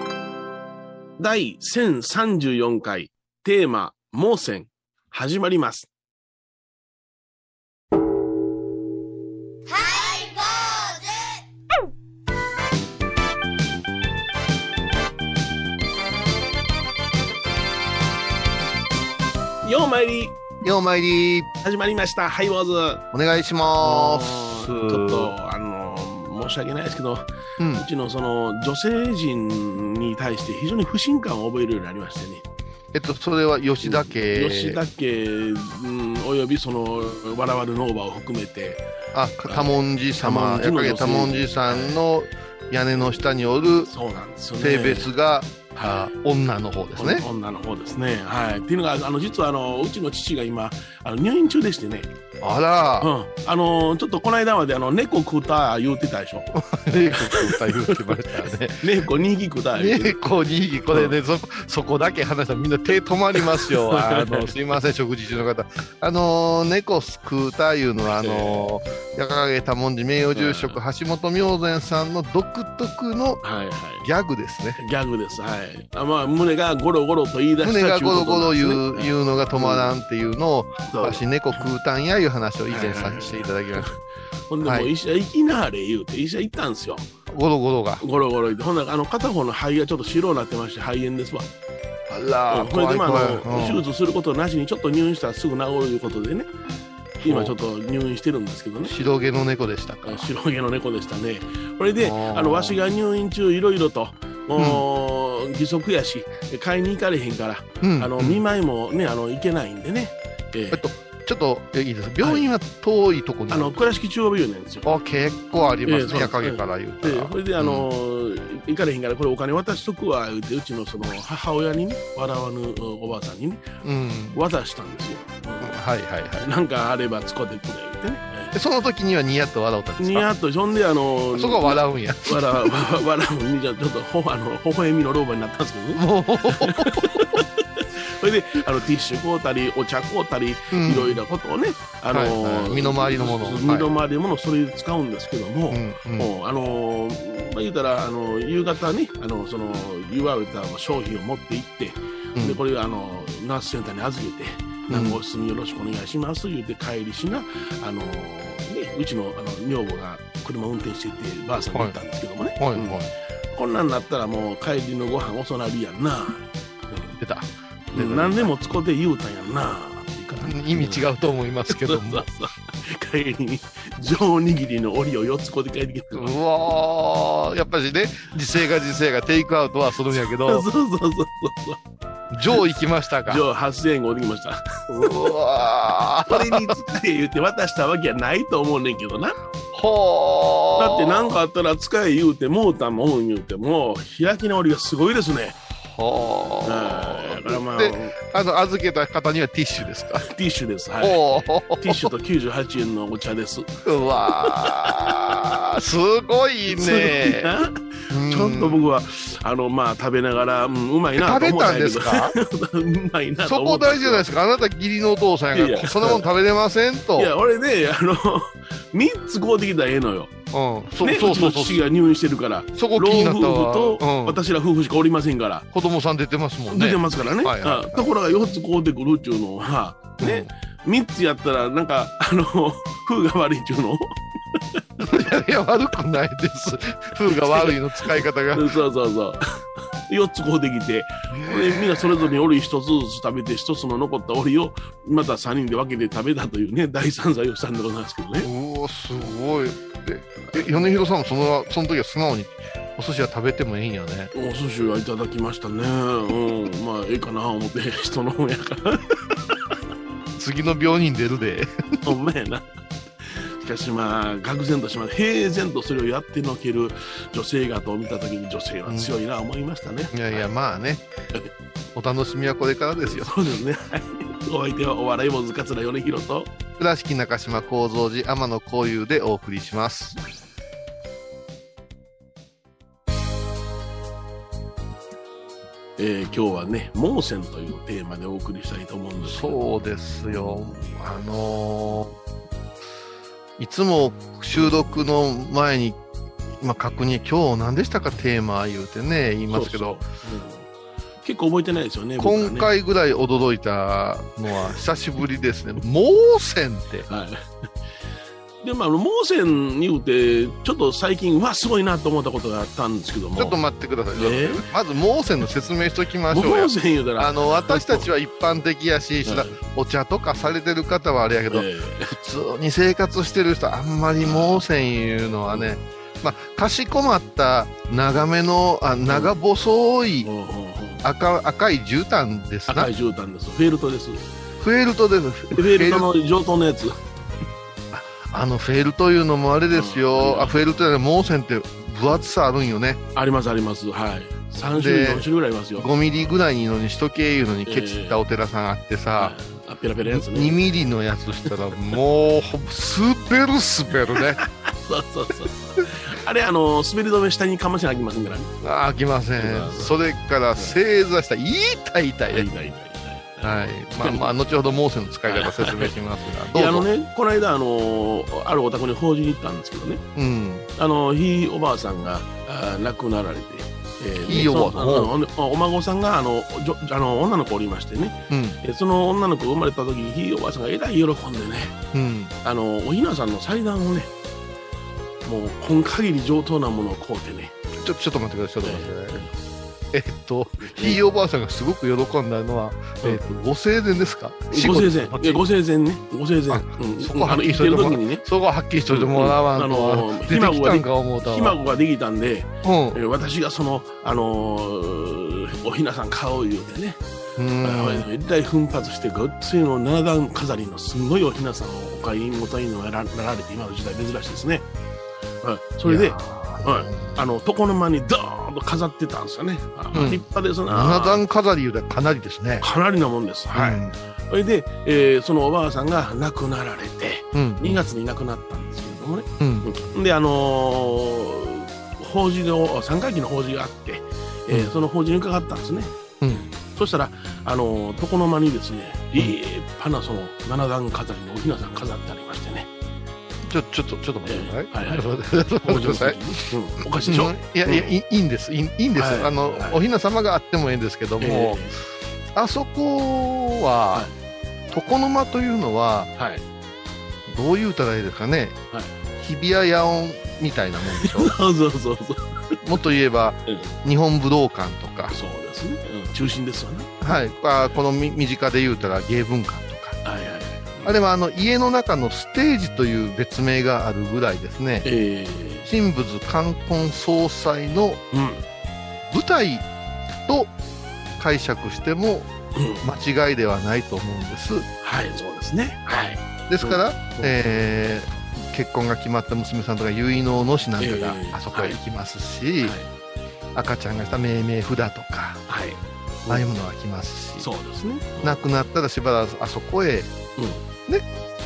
第1034回テーマ「盲線」始まります。ようまいりようまいり始まりましたハイボーズお願いします。ちょっとあの申し訳ないですけどううん。ちのその女性陣に対して非常に不信感を覚えるようになりましてねえっと、それは吉田家。吉田家、うん、およびそのわらわるノーバを含めてあ、か多文字様。多文やか字のげ多文字さんの屋根の下におるそうなんですよね性別が、はあ女の方でいすね。女の方ですねはいっていうのがあの実はあのうちの父が今あの入院中でしてね、あうら、ん、あのちょっとこの間まであの猫食うた言うてたでし ょ猫歌 言ってましたね。猫2匹食うた言うて猫に匹これね、そ、そこだけ話したらみんな手止まりますよ。あの、すいません、食事中の方。あのー、猫スクーターいうのは、あのー、やかげ多文字名誉住職、橋本明善さんの独特のはいはいギャグですね。ギャグですはいあまあ胸がゴロゴロと言い出した胸がゴロゴロ言う,、う言うのが止まらんっていうのを、ことなんですねそう私猫食うたんやいう話を以前させていただきました。ほんでもはうい医者行きなはれ言うて医者行ったんですよゴロゴロが。ゴロゴロ言ってほんならあの片方の肺がちょっと白になってまして肺炎ですわあうらんー、これ怖でいもあ怖い。の、手うん術することなしにちょっと入院したらすぐ治るということでね今ちょっと入院してるんですけどね白毛の猫でしたか。白毛の猫でしたねこれであーあのわしが入院中いろいろともう、義足やし買いに行かれへんから、うんあのうん見舞いもねあの行けないんでね、えええっと、ちょっと、えいいです。病院は遠いとこにああるの倉敷中央病院なんですよあ結構ありますええね、矢陰から言うたでらそ。れであのー行かれへんからこれお金渡しとくわ言うてうちのその母親にね笑わぬおばあさんにねうん。渡したんですよ、はいはいはなんかあれば使ってくれ言ってねい。で、その時にはニヤッと笑うたんですニかヤッとそんであのそこは笑 うんや。わらわわらもにじゃちょっとほあの微笑みの老婆になったんですけどねもう、それであのティッシュ買うたりお茶買うたりいうんろいろなことをね、あのーはいはい身の回りのものを身の回りのものをそれで使うんですけども、うんうんもうあのーまあ、言うたら、あの夕方ねあのその言われた商品を持って行って、うんでこれあのナースセンターに預けて「うんなんかお進みよろしくお願いします」言うて帰りしな、あのーね、うちのあの女房が車運転しててばあさんに言ったんですけどもね、はいうんはこんなんなったらもう帰りのご飯遅なるやんな、い。出た。う出ん、た何でもつこで言うたんやんなって言うから意味違うと思いますけそどう そもう。そう帰りに上おにぎりの折りを4つこで帰ってきてうわー、やっぱりね、時勢が時勢がテイクアウトはするんやけ そうど、そうそうそうそうジョー行きましたか。上8000円が折りました。うわー、これに使え言って渡したわけやないと思うねんけ どな。だほー。って何かあったら使え言うてもうたもん言うてもう開き直りがすごいですね。ほはいだー。からまあでテあの、預けた方にはティッシュですか。ィッシュです。はい。ほー。ティッシュと98円のお茶です。うわー、すごいすごいね。な ちょっとうん僕はあのまあ食べながら、うん、うまいな食とべ思ったたんやでけすど。かうまいなそと思こった大事じゃないですすか。あなた義理のお父さんやいかやら、そんなもん食べれませんと。いや俺ねあの3つ買うてきたらええのよ。うん、そね、そうそちのうそう。父が入院してるから。そこ気老になった夫婦わ。とうん、私ら夫婦しかおりませんから。子供さん出てますもんね。出てますからね、はいはいはいあところが4つ買うてくるっちゅうのはね、3つやったらなんかあの風が悪いっちゅう のいや、悪くないです。風が悪いの使い方が。そうそうそう4つ買うてきてでみんなそれぞれにおり1つずつ食べて1つの残ったおりをまた3人で分けて食べたというね大散財をしたんでございますけどねうおすごい。え、え米広さんもそのその時は素直にお寿司は食べてもいいんよね。お寿司はいただきましたねうんまあええかな思って 人のもんやから次の病人出るで。ほんまやな。しかしまあ、愕然としました。平然とそれをやってのける女性方を見たときに女性は強いな思いましたね。いやいや、まあね。お楽しみはこれからですよ。そうですね。はいお相手はお笑い坊主桂米広と。倉敷中島幸三寺天野幸雄でお送りします。えー今日はね、盲線というテーマでお送りしたいと思うんですけど。そうですよ。あのーいつも収録の前に、まあ、確認、今日何でしたかテーマ言うてね、言いますけそうど、そううん結構覚えてないですよね、僕は今ね。回ぐらい驚いたの は久しぶりですね。盲線って。はい。で、まあ、盲線に言うて、ちょっと最近、うわ、すごいなと思ったことがあったんですけども。ちょっと待ってください。えまず盲線の説明しときましょうや盲。線言うたら、あの私たちは一般的やし、はいお茶とかされてる方はあれやけど、え普通に生活してる人あんまり盲線いうのはね、まあ、かしこまった長めのあ長細えいほうほうほう赤赤い絨毯ですな赤い絨毯です。フェルトです。フェルトですフェルトの上等のやつ。あのフェルトいうのもあれですよ、うんあフェルトじゃない盲線って分厚さあるんよねありますあります。はい。3種類、で4種類ぐらいありますよ。 5ミリぐらいのにしとけいうのにケチったお寺さんあってさ、あ、ペラペラやつ2ね。ミリのやつしたらもうほぼスベルスベル ねそうそうそう。あれ、あの、滑り止め下にかましなあきませんからね。ああきませんそれから正座した痛い痛い痛い痛い痛い痛いはい、まあまあ後ほどモーセの使い方説明しますが、いやあどのうぞ、ね、この間、あのあるお宅に法事に行ったんですけどね、うん、あのひいおばあさんがあ亡くなられて、えーひいおばあさんそのあのおお孫さんがあのじょあの女の子おりましてね、うん、えーその女の子が生まれた時にひいおばあさんがえらい喜んでね、うん、あのおひなさんの祭壇をね、もう今限り上等なものを買うてね、ちょちょっと待ってください、ちょっと待ってください。えっと、ひいおばあさんがすごく喜んだのは、うんえっと、ご生前ですかご生前、いやごご生前ね、ご生前、あうんそこはあの生きてる時にね、そこははっきりしといてもらわんと、うんあの出てきたんか思うたひ孫わ。ができたんで、うんえー私がその、あのーおひなさん買おう言うてね、うん。一体奮発してごっついの七段飾りのすごいおひなさんをお買い求めにならなられて今の時代珍しいですね、はい、それいでやあの床の間にドーンと飾ってたんですよね、あうん立派ですな七段飾りいうたらかなりですね。かなりなもんです、はいうんそれで、えーそのおばあさんが亡くなられてうん。 2月に亡くなったんですけれどもねうん。であのー法事の三回忌の法事があって、えーうんその法事に伺ったんですねうん。そしたら、あの、床の間にですね、立派なその七段飾りのおひなさん飾ってありまして ね。ちょ、ちょっと、ちょっと待ってください。ええはいはいちょっと待ってちょっと待ってください。うんおかしいでしょ、うんいやいや、いいいんです、いいいいんです、はいあはのいおひな様があってもいいんですけども、あそこは、床の間というのは、えーは い。どういう歌いですかね、はい日比谷野音みたいなもんでし ょ、そうそうそうそう。もっと言えば、日本武道館とか、そうですね。うん中心ですわね。はい、あこのみ身近で言うたら芸文館とか、はいはい。あれはあの家の中のステージという別名があるぐらいですね、え神仏冠婚葬祭のー、うん。舞台と解釈してもうん間違いではないと思うんです。はい、そうですね。はい。ですから、うんえー結婚が決まった娘さんとか結納の師なんかがええあそこへ行きますし、はい。赤ちゃんがした命名札とかはいああいうものが来ますし、そうですね。亡くなったらしばらくあそこへ、ね、